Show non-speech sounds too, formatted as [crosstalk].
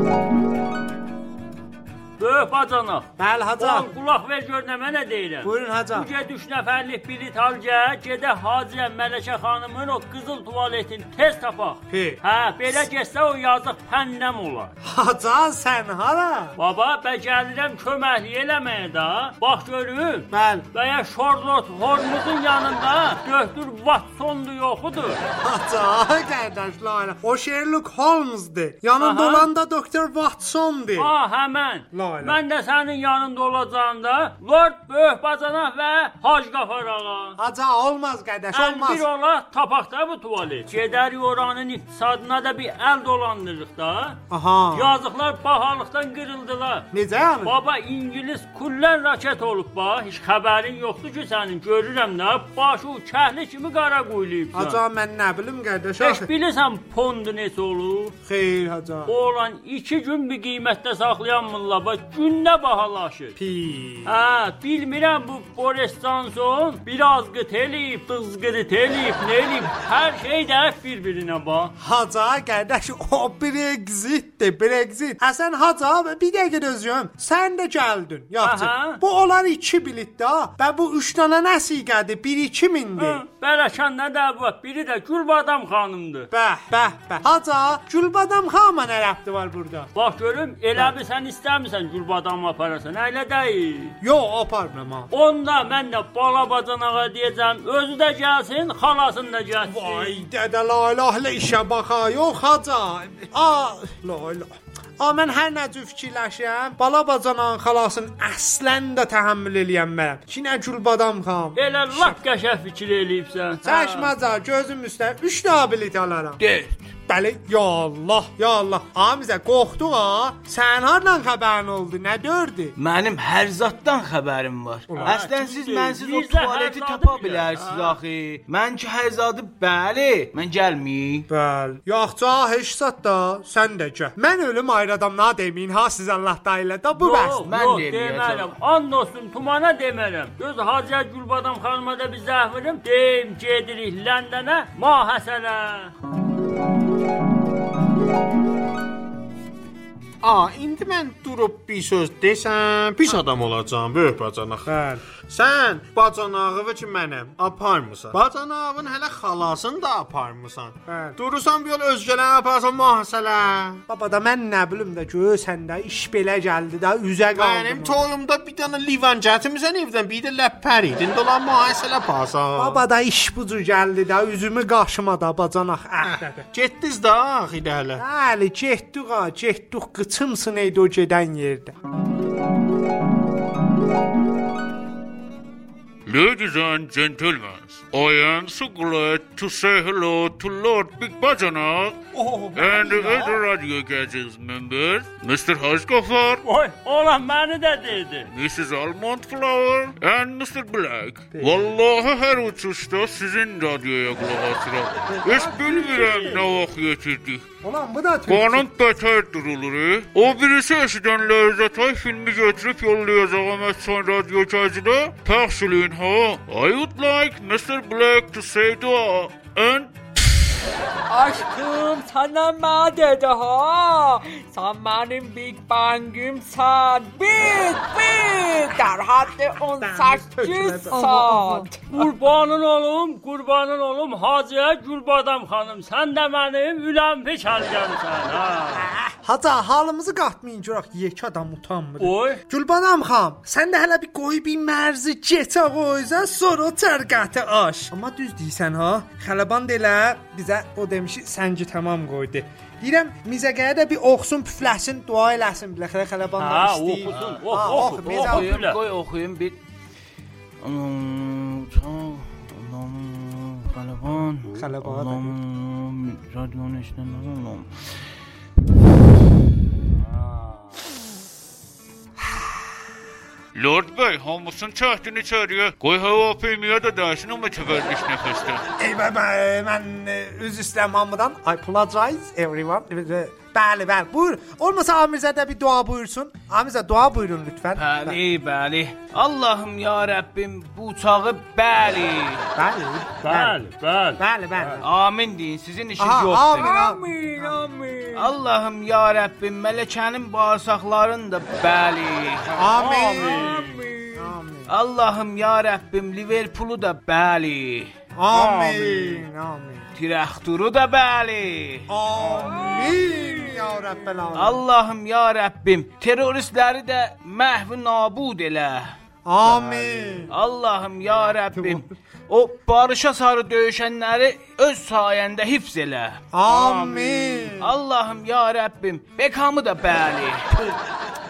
Öh, bacanaq. Bəli Hacı. Oğul qulaq ver gör nə mənə deyirəm. Buyurun Hacı. Bu ged 3 nəfərlik bilet al gəl, gedə Hacıya Mələkə xanımın o qızıl tualetini tez tapaq. He. Hə, belə getsə o yazıq pənnəm olar. Hacı sən hara? Baba, bə gəlirəm köməklik eləməyə də. Bax görüm. Bəli. Bəyə Şorlot Hormuzun yanında döktür Watsondu yoxudur. Hacı qardaşlar. O Sherlock Holmes'di. Yanında Aha. Ah. olan da Doktor Watson'di. Ha, həmən. La ilə. Mən də sənin yanında olacağımda Lord Böyük Bacanaq və Hac Qafar ağa. Hacı olmaz qardaş, olmaz. Bir ola tapaqda bu tuvalet. Gedərik oranın iqtisadına da bir əl dolandırırıq da. Aha. Yazıqlar bahalıqdan qırıldılar. Necə yəni? Baba İngilis kullan raket olub ba. Heç xəbərin yoxdur ki sənin. Görürəm də başı o kəhli kimi qara quyuluyubsan. Hacı mən nə bilim ah. qardaş. Heç axı. bilirsən pondu necə olur? Xeyr Hacı. Oğlan iki gün bir qiymətdə saxlayanmırlar. Bax gündə bahalaşır. Pi. Hə, bilmirəm bu Boris Johnson biraz qıt eləyib, dız qıt eləyib, nə eləyib, hər şey də bir-birinə bax. Hacı qardaş [laughs] o Brexit'di, Brexit. Ha sen Hacı abi bir dakika özüyorum. Sen de geldin yaptın. Aha. Bu olan iki bilet daha. Ben bu üç tane nasıl geldi? Bir iki mindi. Hı, Bərəkən nə də var, biri də Gürbadam xanımdır. Bəh, bəh, bəh. Hacı, Gülbadam xama nə rəbti var burada? Bax görüm, elə bir sən istəmirsən Gürbadamı aparasan, elə deyil. Yo, aparmam ha. Onda mən də bala bacanağa deyəcəm, özü də gəlsin, xalasın da gəlsin. Vay, dədə la ilahe ilə işə baxa. Yox, Hacı. A, la ilahe. A mən hər nə cür fikirləşirəm, bala bacanağın xalasını əslən də təhəmmül eləyəm mən. Ki nə Gülbadam xam. Elə lap qəşəng fikir eləyibsən. Çəkməca gözüm üstə 3 dənə bilet alaram. Dörd. Bəli, ya Allah, ya Allah. Amizə qorxdu ha. Sən hardan xəbərin oldu? Nə dördü? Mənim hər zatdan xəbərim var. Əslən siz kimdir? mənsiz o Mirzə tualeti Hərzadı tapa bilər, bilərsiniz ha? axı. Mən ki Hərzadı bəli, mən gəlməyim. Bəli. Yoxca heşsat da, sən də gəl. Mən ölüm ayrı adamla deməyin ha siz Allah dailə də bu bəs. Yox, mən yox, deməyəcəm. demərəm. And olsun tumana demərəm. Göz Hacıya Gülbadam xanıma da bir zəhvirim. Deyim gedirik Ləndənə, Mahəsənə. A, indi mən durub bir söz desəm, pis adam olacam, böyük bacanaq. Bəli. Sən bacanağı ki mənəm, aparmısan. Bacanağın hələ xalasını da aparmısan. Bəli. Durursan bir yol özgələri aparsan mühasələ. Hə. Baba da mən nə bilim də gör səndə iş belə gəldi də üzə qaldı. Mənim toyumda bir dənə livan gətirmisən evdən, bir də ləppər idin, dolan mühasələ aparsan. Baba da iş bu cür gəldi də üzümü qaşıma da bacanaq əhdə. Getdiniz də axı də hələ. Bəli, getdik ha, getdik qıçımsın eydi o gedən yerdə. Ladies and gentlemen, I am so glad to say hello to Lord Big Bajanak and other Radio Gadgets members, Mr. Hajgafar, Oy, oğlan məni də dedi. Mrs. Almond Flower and Mr. Black. Vallahi her uçuşta sizin radyoya kulak asıram. Hiç bilmirəm nə vaxt yetirdik. Ulan bu da Türkçe. Qanun bətər durulur. O birisi eşidənlər Zatay filmi götürüb yollayacağam Ətsan radyo kəcinə. Pəxş eləyin ha. I would like Mr. Black to say to and Aşkım sana mı dedi ha? Sen benim Big Bang'ımsan. Big Big der haddi 18 saat. Qurbanın olum, qurbanın olum Hacıya Gürbadam xanım, sən də mənim üləmpi kəlgənsən ha. Haca halımızı qatmayın görək yek adam utanmır. Oy. Gülbanam xam, sən də hələ bir qoy bir mərzi getə qoysan, sonra tərqətə aş. Amma düz deyirsən ha. Xələban delə bizə o demişi sənci tamam qoydu. Deyirəm mizəqəyə də bir oxsun, püfləsin, dua eləsin bilə xələ xələbandan Ha, istəyir. oxusun, Ha, Oh, ox, oxu, oxu, mizə- oxuyum, qoy oxuyum bir. Hmm, çal, Allahım, Xələban. Xələban. Allahım, Radyonu işləmən Allahım. Lord Bey, hamısın çəhdini içəriyə. Qoy hava peymiyə də dəysin o mütəvəzziş nəfəsdən. Ey bə- bə- mən e, üz istəyirəm hamıdan. I apologize everyone. E, Bəli, bəli. Buyur. Olmasa Amirzədə bir dua buyursun. Amirzə dua buyurun lütfən. Bəli, bəli. Allahım ya Rəbbim, bu uçağı bəli. Bəli. Bəli, bəli. Bəli, bəli. Amin oh, deyin, sizin işiniz Aha, yoxdur. amin, amin. Amin. Allahım ya Rəbbim, mələkənin bağırsaqlarını da bəli. Amin. Allahım ya Rəbbim, Liverpoolu da bəli. Amin. Amin. Tiraxturu da bəli. Amin. Ya Rabbel Amin. Allahım ya Rəbbim, terroristləri də məhv nabud elə. Amin. Allahım ya Rəbbim, o barışa sarı döyüşənləri öz sayəndə hifz elə. Amin. Allahım ya Rəbbim, Bekamı da bəli.